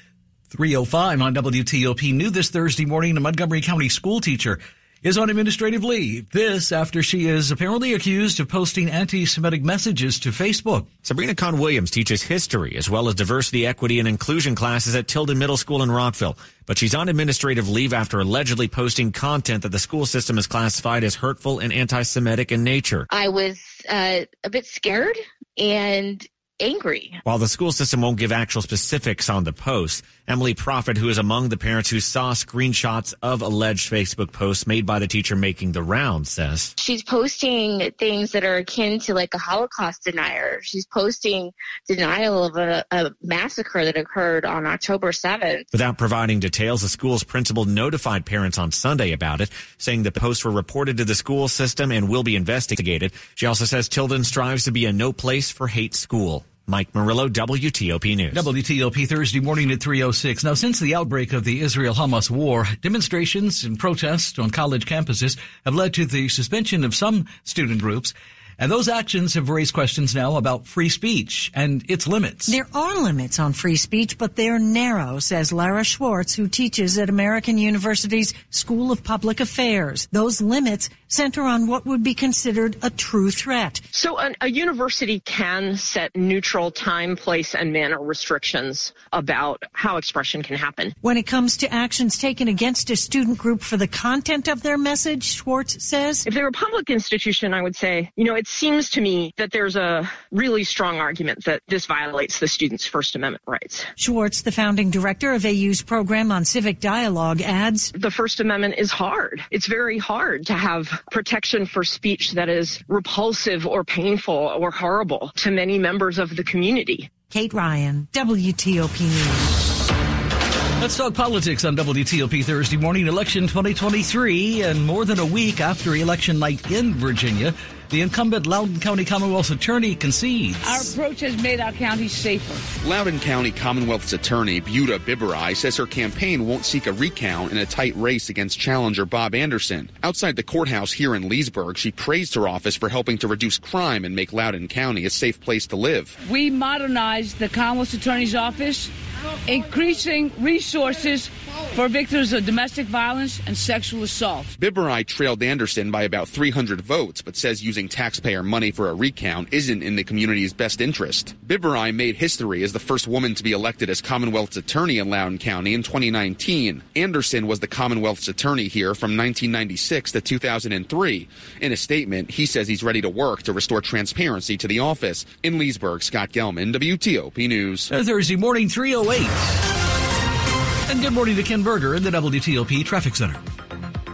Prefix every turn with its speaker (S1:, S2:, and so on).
S1: 305 on WTOP new this Thursday morning, a Montgomery County school teacher is on administrative leave. This after she is apparently accused of posting anti-Semitic messages to Facebook.
S2: Sabrina Kahn Williams teaches history as well as diversity, equity, and inclusion classes at Tilden Middle School in Rockville. But she's on administrative leave after allegedly posting content that the school system has classified as hurtful and anti-Semitic in nature.
S3: I was uh, a bit scared and angry.
S2: While the school system won't give actual specifics on the post, Emily Prophet, who is among the parents who saw screenshots of alleged Facebook posts made by the teacher making the round, says
S3: she's posting things that are akin to like a Holocaust denier. She's posting denial of a, a massacre that occurred on October 7th.
S2: Without providing details, the school's principal notified parents on Sunday about it, saying the posts were reported to the school system and will be investigated. She also says Tilden strives to be a no place for hate school. Mike Murillo, WTOP News.
S1: WTOP Thursday morning at 3.06. Now, since the outbreak of the Israel-Hamas war, demonstrations and protests on college campuses have led to the suspension of some student groups and those actions have raised questions now about free speech and its limits.
S4: There are limits on free speech, but they're narrow, says Lara Schwartz, who teaches at American University's School of Public Affairs. Those limits center on what would be considered a true threat.
S5: So an, a university can set neutral time, place, and manner restrictions about how expression can happen.
S4: When it comes to actions taken against a student group for the content of their message, Schwartz says.
S5: If they're a public institution, I would say, you know, it's seems to me that there's a really strong argument that this violates the students' First Amendment rights.
S4: Schwartz, the founding director of AU's program on civic dialogue, adds
S5: The First Amendment is hard. It's very hard to have protection for speech that is repulsive or painful or horrible to many members of the community.
S4: Kate Ryan, WTOP News.
S1: Let's talk politics on WTOP Thursday morning, election 2023, and more than a week after election night in Virginia. The incumbent Loudoun County Commonwealth's attorney concedes.
S6: Our approach has made our county safer.
S7: Loudoun County Commonwealth's attorney, Buta Biberaj, says her campaign won't seek a recount in a tight race against challenger Bob Anderson. Outside the courthouse here in Leesburg, she praised her office for helping to reduce crime and make Loudoun County a safe place to live.
S6: We modernized the Commonwealth's attorney's office, increasing resources for victims of domestic violence and sexual assault.
S7: Biberaj trailed Anderson by about 300 votes, but says using taxpayer money for a recount isn't in the community's best interest. Biberaj made history as the first woman to be elected as Commonwealth's attorney in Loudoun County in 2019. Anderson was the Commonwealth's attorney here from 1996 to 2003. In a statement, he says he's ready to work to restore transparency to the office. In Leesburg, Scott Gelman, WTOP News.
S1: Thursday morning, 308. And good morning to Ken Berger in the WTOP Traffic Center.